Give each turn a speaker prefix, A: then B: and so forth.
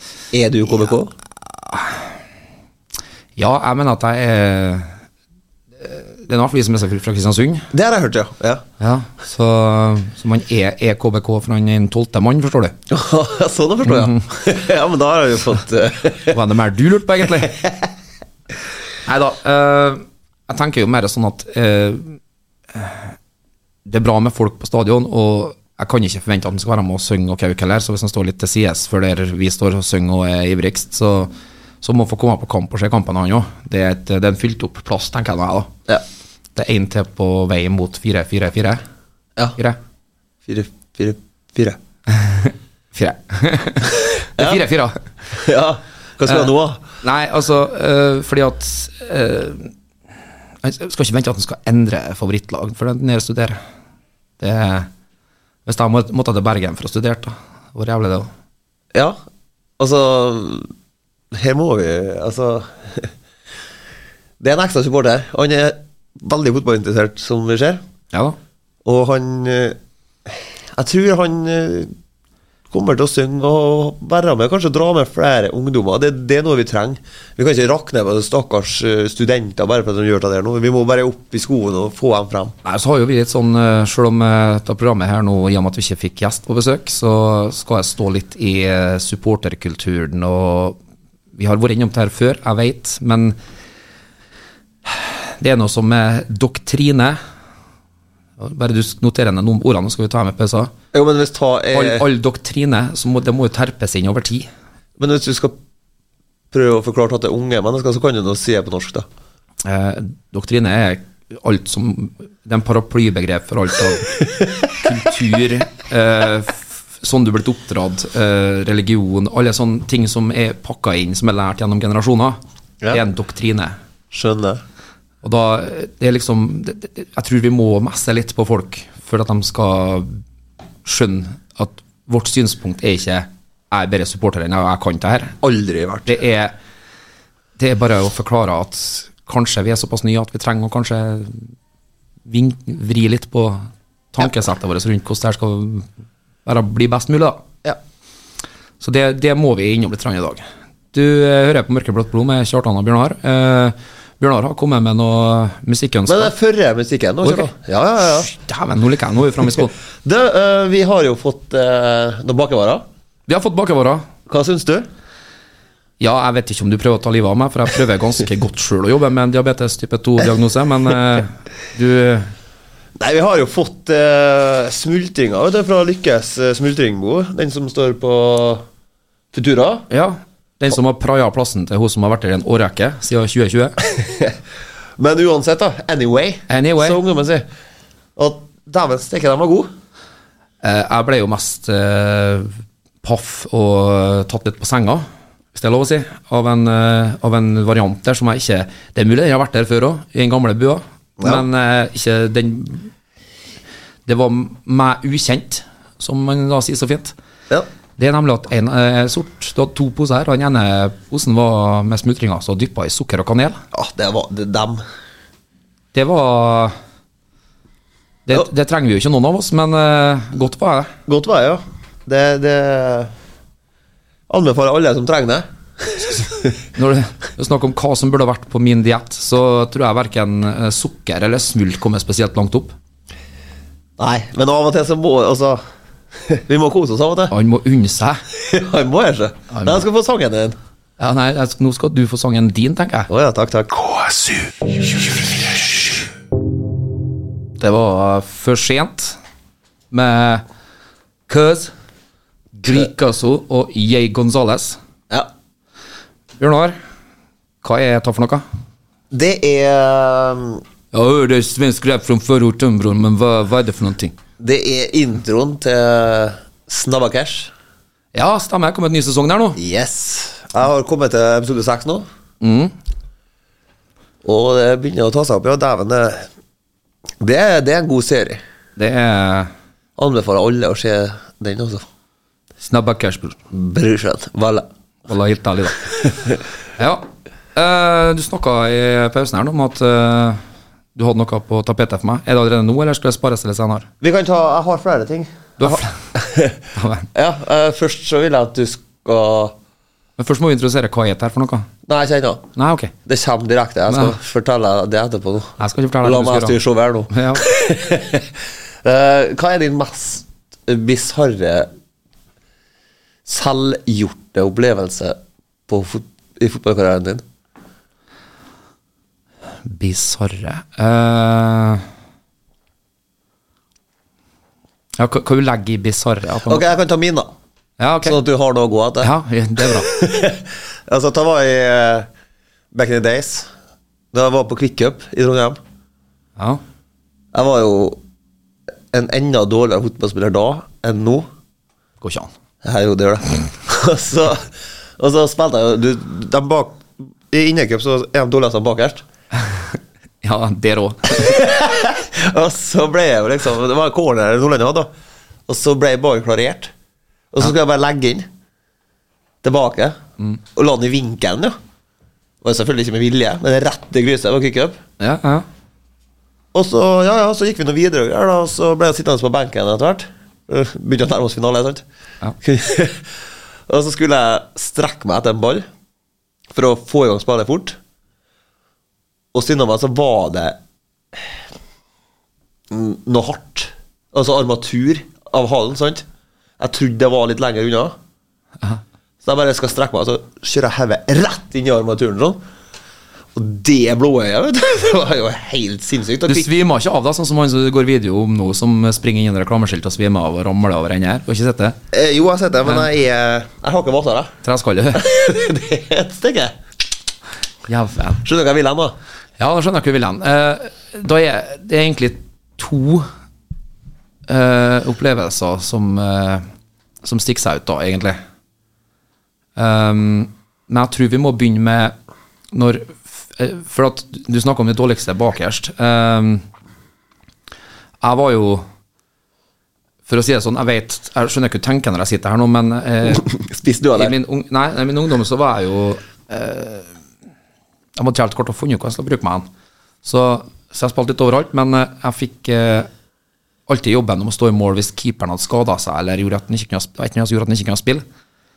A: Er du KBK?
B: Ja, jeg mener at jeg er eh, Det er i hvert fall de som er fra Kristiansund.
A: Det har jeg hørt, ja. ja.
B: Ja, så, så man er EKBK, for han er en tolvte mann, forstår du.
A: sånn det forstår jeg. ja, men da har jeg jo fått eh,
B: Hva er det mer du lurte på, egentlig? Nei da. eh, jeg tenker jo mer sånn at eh, det er bra med folk på stadion, og jeg kan ikke forvente at de skal være med og synge og kauke heller, så hvis de står litt til sides før der vi står og synger og er ivrigst, så, så må de få komme på kamp og se kampen, han òg. Det, er et- det er en fylt opp plass, tenker jeg nå, jeg,
A: Ja.
B: da. Det er én til på vei mot 4-4-4.
A: ja.
B: Fire.
A: Fire, fire, fire.
B: Fire. det er fire-fire.
A: Ja. Eh, Hva skal vi ha nå, da?
B: Nei, altså, øh, fordi at øh, Jeg skal ikke vente at han skal endre favorittlag for den nede studerer. Det er, hvis jeg må, måtte til Bergen for å studere, da. Hvor jævlig det er.
A: Ja, altså Her må vi Altså Det er en ekstra supporter. Han er veldig fotballinteressert, som vi ser.
B: Ja da.
A: Og han eh, Jeg tror han eh, kommer til å synge og være med, kanskje dra med flere ungdommer. Det, det er noe vi trenger. Vi kan ikke rakne på stakkars eh, studenter bare for at de gjør det der nå. Vi må bare opp i skoen og få dem frem.
B: Nei, så har jo vi litt sånn, øh, Selv om øh, dette programmet her nå, i og med at vi ikke fikk gjest på besøk, så skal jeg stå litt i øh, supporterkulturen og Vi har vært innom det her før, jeg veit, men det er noe som er doktrine. Bare du noterer ned noen ordene, så skal vi ta med PSA.
A: Jo, men hvis, ta, eh,
B: All, all doktrine, så må, det må jo terpes inn over tid.
A: men hvis du skal prøve å forklare at det er unge mennesker, så kan du nå si det på norsk, da.
B: Eh, doktrine er alt som Det er en paraplybegrep for alt av kultur, eh, f- sånn du er blitt oppdratt, eh, religion Alle sånne ting som er pakka inn, som er lært gjennom generasjoner.
A: Ja.
B: Det er en doktrine.
A: Skjønner.
B: Og da, eh, det er liksom det, det, det- Jeg tror vi må messe litt på folk for at de skal skjønne at vårt synspunkt er ikke 'jeg er bare supporter enn jeg, og jeg kan det her'.
A: Aldri vært
B: Det er, det er bare å forklare at kanskje vi er såpass nye at vi trenger å kanskje vin, vri litt på tankesettet vårt rundt hvordan det her skal være, bli best mulig. da.
A: Ja.
B: Så det, det må vi innom litt grann i dag. Du eh, hører på Mørkeblått blod med Kjartan og Bjørnar. Eh, Bjørnar har kommet med noe
A: Men det
B: musikkønsker.
A: er førre musikken. Nå,
B: Ok.
A: okay. Ja, ja, ja.
B: Dæven, nå liker jeg nå er vi framme i skoen.
A: Du, eh, vi har jo fått eh, noen bakevarer.
B: Vi har fått bakervarer.
A: Hva syns du?
B: Ja, jeg vet ikke om du prøver å ta livet av meg, for jeg prøver ganske godt sjøl å jobbe med en diabetes type 2-diagnose, men eh, du
A: Nei, vi har jo fått uh, smultringa vet du, fra Lykkes eh, smultringbo. Den som står på Futura.
B: Ja. Den som har praia plassen til hun som har vært der i en årrekke siden 2020.
A: Men uansett, da. Anyway,
B: Anyway.
A: så ungdommen sier. At dæven steike, de var gode.
B: Eh, jeg ble jo mest eh, paff og tatt litt på senga, hvis det er lov å si, av en, eh, av en variant der som jeg ikke Det er mulig den har vært der før òg, i den gamle bua, men eh, ikke den Det var meg ukjent, som man da sier så fint.
A: Ja.
B: Det er nemlig at en eh, sort Du hadde to poser her, og den ene posen var med smultringer som dyppa i sukker og kanel.
A: ja, Ah, det var det, dem.
B: Det var det, det trenger vi jo ikke noen av oss, men eh, godt var det.
A: Godt vei, ja. Det, det Anbefaler alle som trenger det.
B: Når det er snakk om hva som burde ha vært på min diett, så tror jeg verken eh, sukker eller smult kommer spesielt langt opp.
A: Nei, men av og til så må altså Vi må kose oss av og til.
B: Han må unne seg.
A: Han må gjøre seg.
B: Han må.
A: Nei, Jeg skal få sangen din.
B: Ja, nei, jeg sk- nå skal du få sangen din, tenker jeg.
A: Å ja, takk, takk.
C: KSU.
B: Det var eh, for sent med Cuz, Grikaso og Jay Gonzales.
A: Ja.
B: Bjørnar, hva er dette for noe?
A: Det er um,
B: Ja, det er svensk rap fra forort til Umbro, men hva, hva er det for noen ting?
A: Det er introen til Snabba Cash.
B: Ja, stemmer, det kommer en ny sesong der nå.
A: Yes. Jeg har kommet til episode seks nå.
B: Mm.
A: Og det begynner å ta seg opp. Ja, dæven, det, det, er- det er en god serie.
B: Det er
A: Anbefaler alle å se den også.
B: snabba cash, bror.
A: Bryr seg veldig.
B: Wallah, helt ærlig, da. Ja. eh, du snakka i pausen her nå om at eh, du hadde noe på tapetet for meg. Er det allerede nå, eller skal det spares til senere?
A: Vi kan ta Jeg har flere ting.
B: Du har Ja, men-
A: Ja, eh, først så vil jeg at du skal
B: Men først må vi introdusere hva er det her for noe.
A: Nei, ikke ennå.
B: Nei, ok.
A: Det kommer direkte. Jeg skal
B: Nei.
A: fortelle deg det etterpå nå.
B: Jeg skal ikke fortelle deg hva
A: La
B: du
A: meg
B: skal
A: styre showet her nå.
B: Ja.
A: Eh, hva er din mest bisarre selvgjorte opplevelse på fot i fotballkarrieren din?
B: Bisarre. Eh, ja, hva, hva du legger i bisarre? at man-
A: Ok, jeg kan ta min, da.
B: Ja, ok.
A: Sånn at du har noe å gå etter.
B: ja, det er bra.
A: Altså, det var i eh, back in the days. Da jeg var på Kvikkup i Trondheim.
B: Ja.
A: Jeg var jo en enda dårligere fotballspiller da enn nå.
B: Går ikke an.
A: Ja, jo, det gjør det. og, så, og så spilte jeg jo du, de bak, I innercup så er de dårligste bakerst.
B: Ja, der òg.
A: Og så ble jeg jo liksom Det var en corner Nordlandet hadde, da. Og så ble jeg bare klarert. Og så skulle jeg bare legge inn. Tilbake. Og la den i vinkelen, jo. Var selvfølgelig ikke med vilje, men rett i gryset. Det var kickup.
B: Ja, ja.
A: Og så, ja, ja, så gikk vi noe videre, og greier, da, og så ble jeg sittende på benken etter hvert. Eh, Begynte å nærme oss finale, sant?
B: Ja.
A: og så skulle jeg strekke meg etter en ball for å få i gang spillet fort. Og siden meg så var det mm, noe hardt. Altså armatur av halen, sant? Jeg trodde det var litt lenger unna. Så jeg bare skal strekke meg, og så kjører jeg hodet rett inn i armaturen sånn. Og det blåøyet, vet du! Det var jo helt sinnssykt. Og
B: Du
A: kvikk-
B: svimer ikke av, da, sånn som han som det går video om nå, som springer inn i reklameskilt og svimer av og ramler over en her. Du har ikke sett det?
A: Eh, jo, jeg har sett det, men jeg, er- jeg har ikke vasa det.
B: Treskalle.
A: det er et stykke.
B: Jævlen.
A: Skjønner du hva jeg vil hen, da?
B: Ja, da skjønner jeg hvor vi vil hen. Eh, Da er det er egentlig to eh, opplevelser som, eh, som stikker seg ut, da, egentlig. Um, men jeg tror vi må begynne med når f- eh, For at du snakker om det dårligste bakerst. Um, jeg var jo For å si det sånn, jeg vet Jeg skjønner ikke hva du tenker når jeg sitter her nå, men eh,
A: Spiste du av
B: i
A: det?
B: min, ung, nei, I min ungdom så var jeg jo eh, Jeg måtte helt kort ha funnet ut hva jeg skulle bruke meg hen. Så, så jeg spilte litt overalt, men eh, jeg fikk eh, alltid jobben om å stå i mål hvis keeperen hadde skada seg eller gjorde at han ikke kunne, ha sp- det var et eller annet som gjorde at han ikke kunne spille.